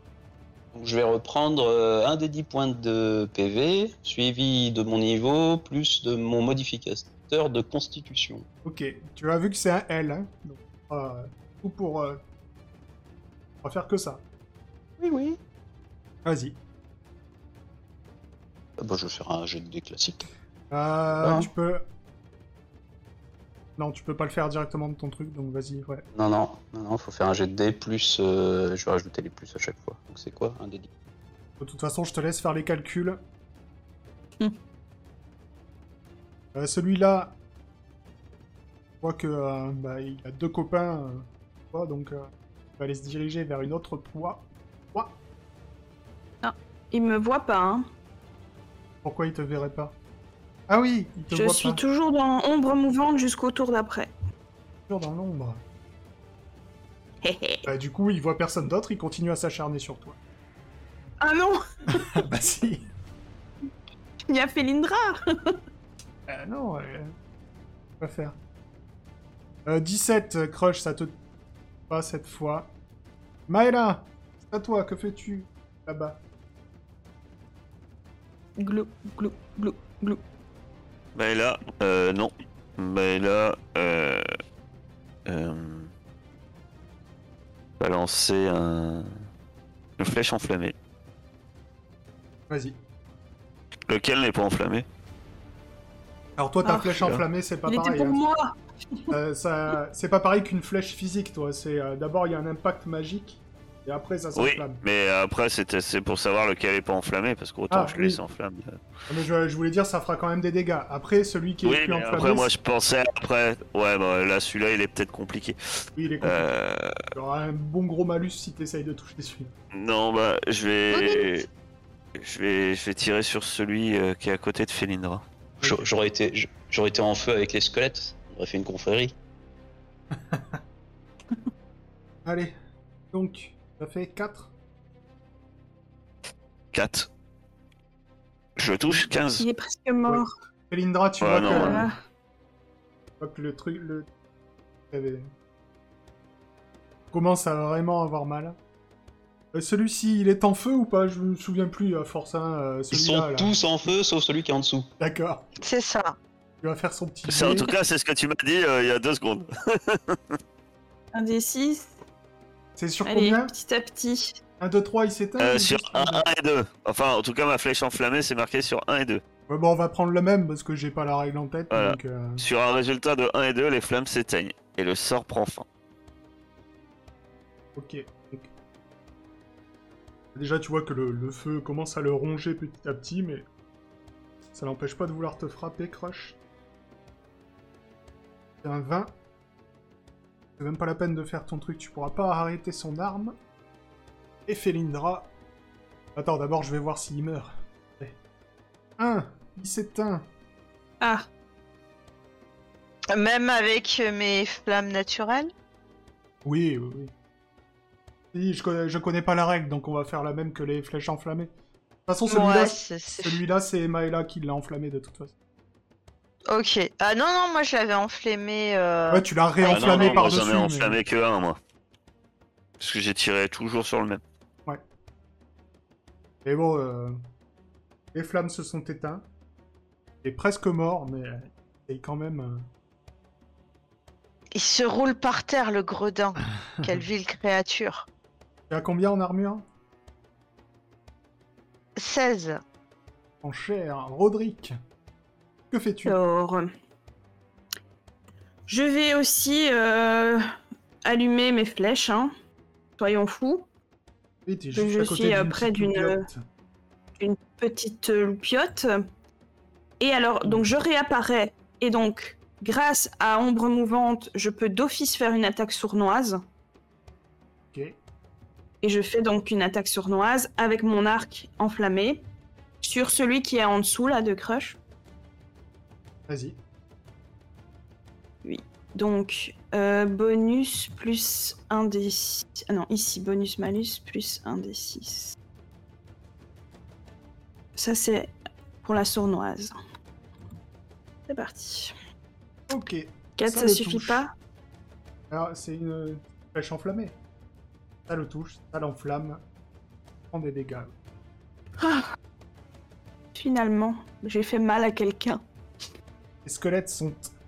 Donc, je vais reprendre euh, un des 10 points de PV, suivi de mon niveau, plus de mon modificateur de constitution. Ok, tu as vu que c'est un L, hein donc euh, tout pour. euh, on va faire que ça. Oui, oui. Vas-y. Bah, je vais faire un jet de dés classique. Euh, Hein Non. Tu peux. Non, tu peux pas le faire directement de ton truc, donc vas-y, ouais. Non, non, non, non, faut faire un jet de dés, plus. euh, je vais rajouter les plus à chaque fois. Donc, c'est quoi Un des 10 De toute façon, je te laisse faire les calculs. Hmm. Euh, Celui-là, je vois que euh, bah, il a deux copains, euh, toi, donc euh, il va aller se diriger vers une autre proie. Il me voit pas, hein. Pourquoi il te verrait pas Ah oui, il te Je voit suis pas. toujours dans ombre mouvante jusqu'au tour d'après. Toujours dans l'ombre. Hé, hé. Bah, du coup, il voit personne d'autre, il continue à s'acharner sur toi. ah non Ah bah si Il y a Felindra Ah non, euh, quoi faire Euh, 17, euh, Crush, ça te... Pas cette fois. Maëla, c'est à toi, que fais-tu là-bas Glou, glou, glou, glou. Ben là, euh, non. Ben là, euh, euh, je vais lancer un... une flèche enflammée. Vas-y. Lequel n'est pas enflammé Alors toi, ta Ah. flèche enflammée, c'est pas Il était pareil. pour hein. moi Euh, ça... C'est pas pareil qu'une flèche physique, toi. C'est euh, D'abord, il y a un impact magique, et après, ça Oui, s'enflamme. mais après c'était- c'est pour savoir lequel n'est pas enflammé, parce qu'autant Ah, je oui. laisse enflammé. Ah, Mais je, je voulais dire, ça fera quand même des dégâts. Après, celui qui est Oui, plus mais enflammé, après moi je pensais après. Ouais, ben là celui-là il est peut-être compliqué. oui, il est compliqué. Euh, Il aura un bon gros malus si t'essayes de toucher celui-là. non, bah je vais... Honnête. je vais, je vais tirer sur celui euh, qui est à côté de Felindra. J'a- J'aurais été, j'- j'aurais été en feu avec les squelettes. On aurait fait une confrérie. Allez, donc, ça fait 4. 4. Je touche 15. Il est presque mort. Elindra, tu Ouais, vois, non, que, ouais. Ah, tu vois que le truc. Le... avait- Commence à vraiment avoir mal. Euh, celui-ci, il est en feu ou pas Je me souviens plus à force. Hein, euh, Ils celui-là, sont là. tous en feu sauf celui qui est en dessous. D'accord. C'est ça. Il va faire son petit. Ça, en jet. tout cas, c'est ce que tu m'as dit euh, il y a deux secondes. un des six. C'est sur Allez, combien petit à petit. 1, 2, 3, il s'éteint Euh, ou sur juste 1, un 1 et 2. Enfin, en tout cas, ma flèche enflammée, c'est marqué sur 1 et 2. Ouais, bon, on va prendre le même parce que j'ai pas la règle en tête. Voilà. Donc, euh, Sur un résultat de 1 et 2, les flammes s'éteignent. Et le sort prend fin. ok. Donc, Déjà, tu vois que le, le feu commence à le ronger petit à petit, mais ça l'empêche pas de vouloir te frapper, Crush. C'est un 20. C'est même pas la peine de faire ton truc, tu pourras pas arrêter son arme. Et Felindra. Attends, d'abord, je vais voir s'il meurt. 1, il s'éteint. Ah, Même avec euh, mes flammes naturelles Oui, oui, oui. Si, je connais, je connais pas la règle, donc on va faire la même que les flèches enflammées. De toute façon, celui-là, Ouais, c'est- c'est- celui-là c'est Maëla qui l'a enflammé de toute façon. Ok. Ah non, non, moi je l'avais enflammé. euh, Ouais, tu l'as Ah, non, réenflammé non, moi, par-dessus. J'en ai mais- enflammé que un, moi. Parce que j'ai tiré toujours sur le même. Mais bon, euh, les flammes se sont éteintes. Il est presque mort, mais euh, il est quand même. euh, Il se roule par terre, le gredin. Quelle vile créature. Il a combien en armure 16. En chair, Roderick. Que fais-tu alors. Je vais aussi euh, allumer mes flèches, hein. Soyons fous. Oui, t'es je suis, euh, d'une près petite d'une- loupiote. une petite euh, loupiote. Et alors, donc je réapparais. Et donc, grâce à Ombre Mouvante, je peux d'office faire une attaque sournoise. Ok. Et je fais donc une attaque sournoise avec mon arc enflammé sur celui qui est en dessous, là, de Crush. Vas-y. Donc, euh, bonus plus 1 des 6. Ah non, ici, bonus malus plus 1 des 6. Ça, c'est pour la sournoise. C'est parti. Ok. 4, Ça ça, le suffit touche. pas Alors, c'est une flèche enflammée. Ça le touche, ça l'enflamme. Prends des dégâts. Finalement, j'ai fait mal à quelqu'un. Les squelettes sont